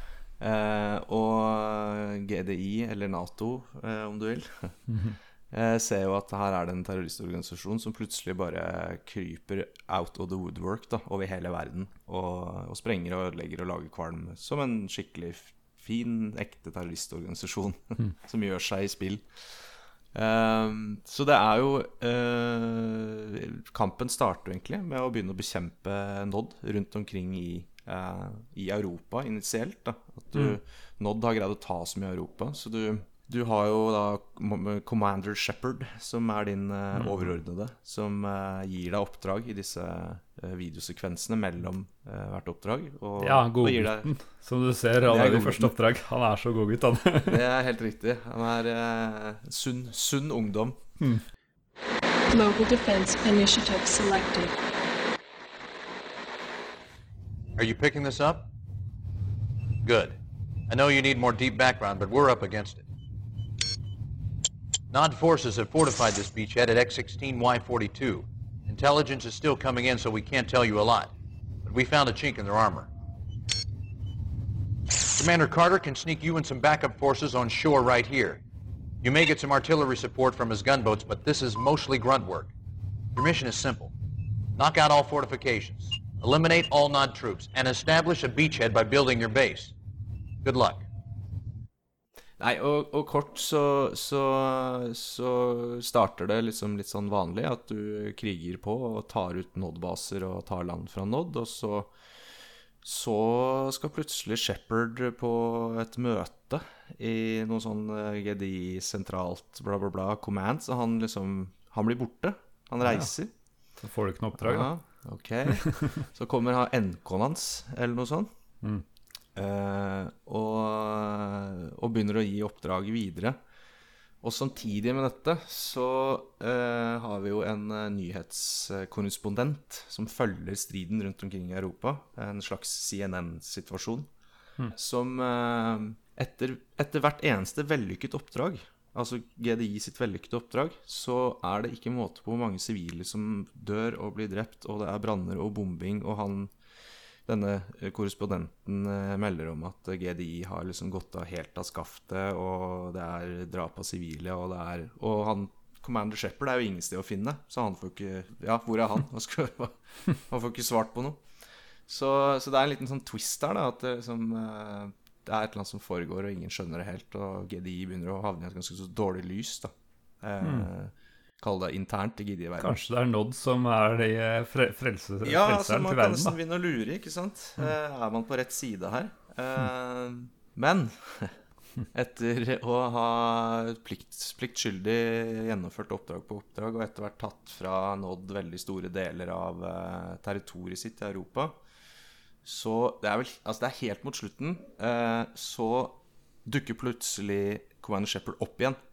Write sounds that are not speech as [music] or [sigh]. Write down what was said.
Eh, og GDI, eller Nato, eh, om du vil. Jeg ser jo at her er det en terroristorganisasjon som plutselig bare kryper out of the woodwork da, over hele verden. Og, og sprenger og ødelegger og lager kvalm som en skikkelig fin, ekte terroristorganisasjon [laughs] mm. som gjør seg i spill. Um, så det er jo uh, Kampen starter egentlig med å begynne å bekjempe Nod rundt omkring i, uh, i Europa initielt. Da. At du, mm. Nod har greid å ta så mye i Europa. Så du du har jo da Commander Shepherd, som er din uh, overordnede, som uh, gir deg oppdrag i disse uh, videosekvensene mellom hvert oppdrag. Og, ja, godgutten, som du ser allerede i første oppdrag. Han er så godgutt, han. [laughs] det er helt riktig. Han er sunn, sunn ungdom. Hmm. Global Defense Initiative selected. Are you picking this up? Good. I know you need more deep background, but we're up against it. Nod forces have fortified this beachhead at X-16Y42. Intelligence is still coming in, so we can't tell you a lot. But we found a chink in their armor. Commander Carter can sneak you and some backup forces on shore right here. You may get some artillery support from his gunboats, but this is mostly grunt work. Your mission is simple. Knock out all fortifications, eliminate all Nod troops, and establish a beachhead by building your base. Good luck. Nei, og, og kort så, så, så, starter det liksom litt sånn vanlig at du kriger på og tar ut Nod-baser og tar land fra Nod, og så så skal plutselig Shepherd på et møte i noe sånn eh, GDI sentralt bla, bla, bla, command, så han liksom Han blir borte. Han reiser. Så får du ikke noe oppdrag, da. Ja, ok. Så kommer han NK-en hans, eller noe sånt. Mm. Eh, og, og begynner å gi oppdrag videre. Og samtidig med dette så uh, har vi jo en uh, nyhetskorrespondent som følger striden rundt omkring i Europa. En slags CNN-situasjon. Som eh, etter, etter hvert eneste vellykket oppdrag, altså GDI sitt vellykkede oppdrag, så er det ikke måte på hvor mange sivile som dør og blir drept, og det er branner og bombing, og han denne eh, korrespondenten eh, melder om at eh, GDI har liksom gått av helt av skaftet, og det er drap av sivile, og det er Og han Commander Shepherd er jo ingen sted å finne, så han får ikke Ja, hvor er han? [laughs] Han får ikke svart på noe. Så, så det er en liten sånn twist der, da, at det, liksom, det er et eller annet som foregår, og ingen skjønner det helt, og GDI begynner å havne i et ganske dårlig lys, da. Eh, Kall det internt i GDI-verdenen. Kanskje det er Nod som er de eh, fre frelse, Ja, altså frelseren man til kan verden, nesten begynne å lure, ikke sant? Mm. er man på rett side her? Eh, men [laughs] etter å ha plikt, pliktskyldig gjennomført oppdrag på oppdrag, og etter hvert tatt fra nådd veldig store deler av eh, territoriet sitt i Europa, så det er vel Altså, det er helt mot slutten, eh, så dukker plutselig Commander Shepherd opp igjen.